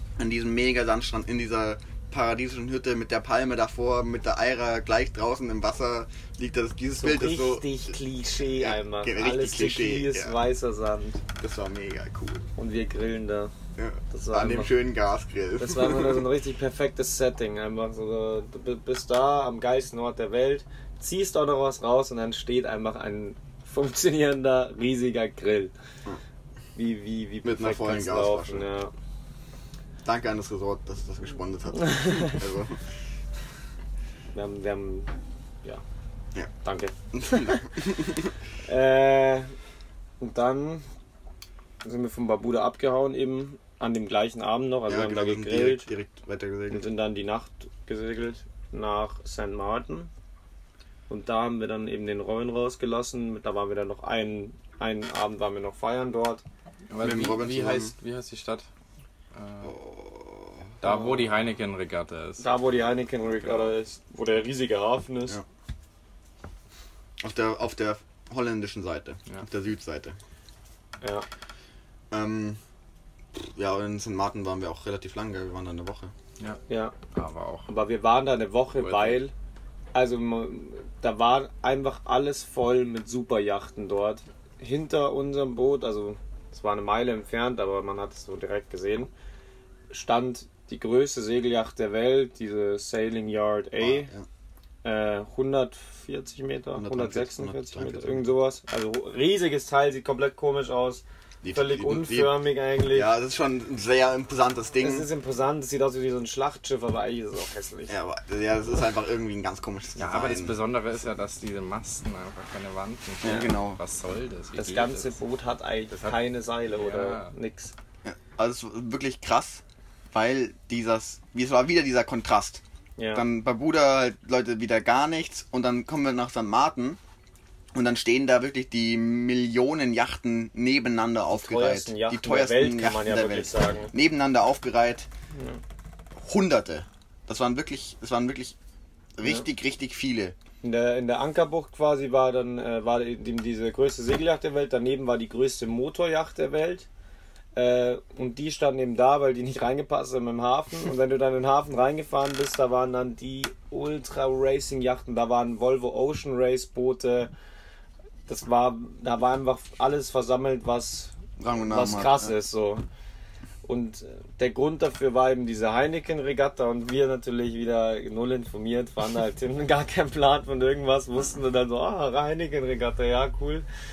an diesem mega Sandstrand, in dieser paradiesischen Hütte mit der Palme davor, mit der Eira gleich draußen im Wasser liegt das. Dieses so Bild ist so. richtig Klischee Ja, einmal. richtig Alles Klischee, Türkis, ja. weißer Sand. Das war mega cool. Und wir grillen da. Ja. Das war an dem einfach- schönen Gasgrill. Das war immer nur so ein richtig perfektes Setting. Einfach so, du bi- bist da am geilsten Ort der Welt, ziehst auch noch was raus und dann steht einfach ein funktionierender, riesiger Grill. Wie, wie, wie Mit einer perfekt vollen kann's laufen, Gasflasche. ja. Danke an das Resort, dass das gesponsert hat. also, Wir haben, wir haben ja. Ja. Danke. äh, und dann sind wir von Barbuda abgehauen eben an dem gleichen Abend noch. Also ja, wir haben genau, da wir sind gegrillt. direkt, direkt und weitergesegelt. sind dann die Nacht gesegelt nach St. Martin. Und da haben wir dann eben den Robin rausgelassen. Da waren wir dann noch einen, einen Abend waren wir noch feiern dort. Aber Mit dem Robin wie, wie, zusammen. Oh. heißt, wie heißt die Stadt? Äh, Da, wo die Heineken-Regatta ist. Da, wo die Heineken Regatta ist, wo der riesige Hafen ist. Ja. Auf der, auf der holländischen Seite, Ja. auf der Südseite. Ja. Ähm, ja, und in St. Martin waren wir auch relativ lange, wir waren da eine Woche. ja. Aber auch. Aber wir waren da eine Woche, Worth weil, also m- da war einfach alles voll mit Superjachten dort. Hinter unserem Boot, also es war eine Meile entfernt, aber man hat es so direkt gesehen, stand die größte Segeljacht der Welt, diese Sailing Yard A. Ja. Äh, 140 Meter, 146, 146 Meter, 143. irgend sowas. Also riesiges Teil, sieht komplett komisch aus. Die- Völlig die- die- unförmig eigentlich. Ja, das ist schon ein sehr imposantes Ding. Es ist imposant, es sieht aus wie so ein Schlachtschiff, aber eigentlich ist es auch hässlich. ja, aber ja, das ist einfach irgendwie ein ganz komisches Ja, aber das Besondere ist ja, dass diese Masten einfach keine Wanden haben. Ja, genau. Was soll das? Wie Das geht ganze das? Boot hat eigentlich Das hat- keine Seile oder Ja. nix. Ja, also es war wirklich krass, weil dieses, wie es war wieder dieser Kontrast. Ja. Dann bei Buda halt Leute wieder gar nichts und dann kommen wir nach St. Martin und dann stehen da wirklich die Millionen Yachten nebeneinander aufgereiht. teuersten Yachten der Welt, kann man ja wirklich sagen. Nebeneinander aufgereiht. Hunderte. Das waren wirklich, das waren wirklich richtig, richtig viele. in, der, in der Ankerbucht quasi war dann äh, war eben diese größte Segeljacht der Welt, daneben war die größte Motorjacht der Welt. Äh, und die standen eben da, weil die nicht reingepasst haben im Hafen. Und wenn du dann in den Hafen reingefahren bist, da waren dann die Ultra Racing Yachten, da waren Volvo Ocean Race Boote. Das war, da war einfach alles versammelt, was, Rang und Namen was hat, krass ja. ist, so. Und äh, der Grund dafür war eben diese Heineken-Regatta und wir natürlich wieder null informiert, waren da halt hin, gar keinen Plan von irgendwas, wussten wir dann so, ah, Heineken-Regatta, ja, cool.